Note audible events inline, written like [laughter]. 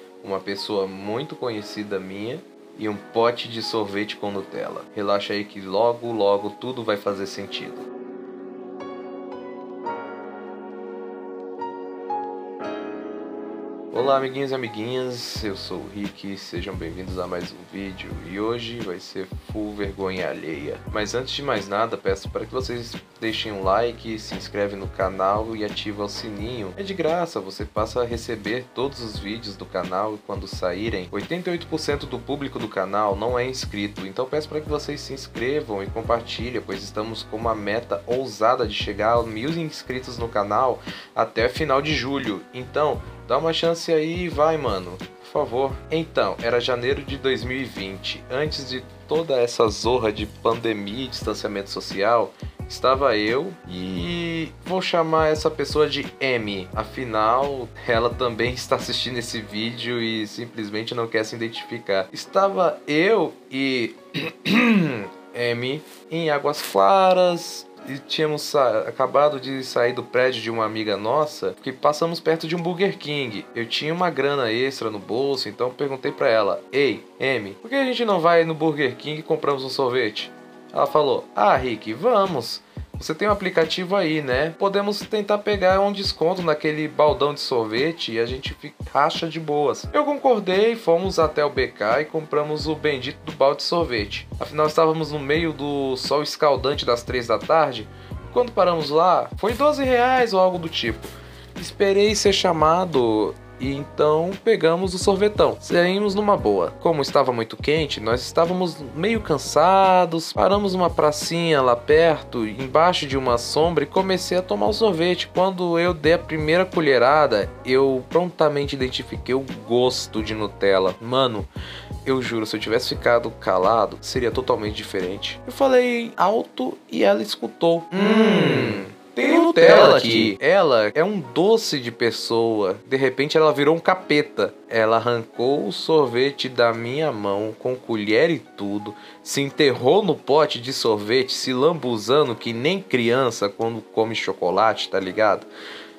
uma pessoa muito conhecida minha e um pote de sorvete com Nutella. Relaxa aí que logo, logo tudo vai fazer sentido. Olá amiguinhos e amiguinhas, eu sou o Rick, sejam bem-vindos a mais um vídeo e hoje vai ser full vergonha alheia. Mas antes de mais nada, peço para que vocês deixem um like, se inscrevem no canal e ativem o sininho. É de graça, você passa a receber todos os vídeos do canal quando saírem. 88% do público do canal não é inscrito, então peço para que vocês se inscrevam e compartilhem, pois estamos com uma meta ousada de chegar a mil inscritos no canal até final de julho. Então, Dá uma chance aí e vai, mano. Por favor. Então, era janeiro de 2020. Antes de toda essa zorra de pandemia e distanciamento social, estava eu e vou chamar essa pessoa de M. Afinal, ela também [laughs] está assistindo esse vídeo e simplesmente não quer se identificar. Estava eu e [clears throat] M em Águas Claras, e tínhamos acabado de sair do prédio de uma amiga nossa, que passamos perto de um Burger King. Eu tinha uma grana extra no bolso, então perguntei para ela: "Ei, M, por que a gente não vai no Burger King e compramos um sorvete?" Ela falou: "Ah, Rick, vamos." Você tem um aplicativo aí, né? Podemos tentar pegar um desconto naquele baldão de sorvete e a gente racha de boas. Eu concordei, fomos até o BK e compramos o bendito do balde de sorvete. Afinal, estávamos no meio do sol escaldante das três da tarde. Quando paramos lá, foi 12 reais ou algo do tipo. Esperei ser chamado e então pegamos o sorvetão. Saímos numa boa. Como estava muito quente, nós estávamos meio cansados. Paramos numa pracinha lá perto, embaixo de uma sombra, e comecei a tomar o sorvete. Quando eu dei a primeira colherada, eu prontamente identifiquei o gosto de Nutella. Mano, eu juro, se eu tivesse ficado calado, seria totalmente diferente. Eu falei alto e ela escutou. Hum. Tem Nutella aqui. Ela é um doce de pessoa. De repente ela virou um capeta. Ela arrancou o sorvete da minha mão com colher e tudo, se enterrou no pote de sorvete, se lambuzando que nem criança quando come chocolate, tá ligado?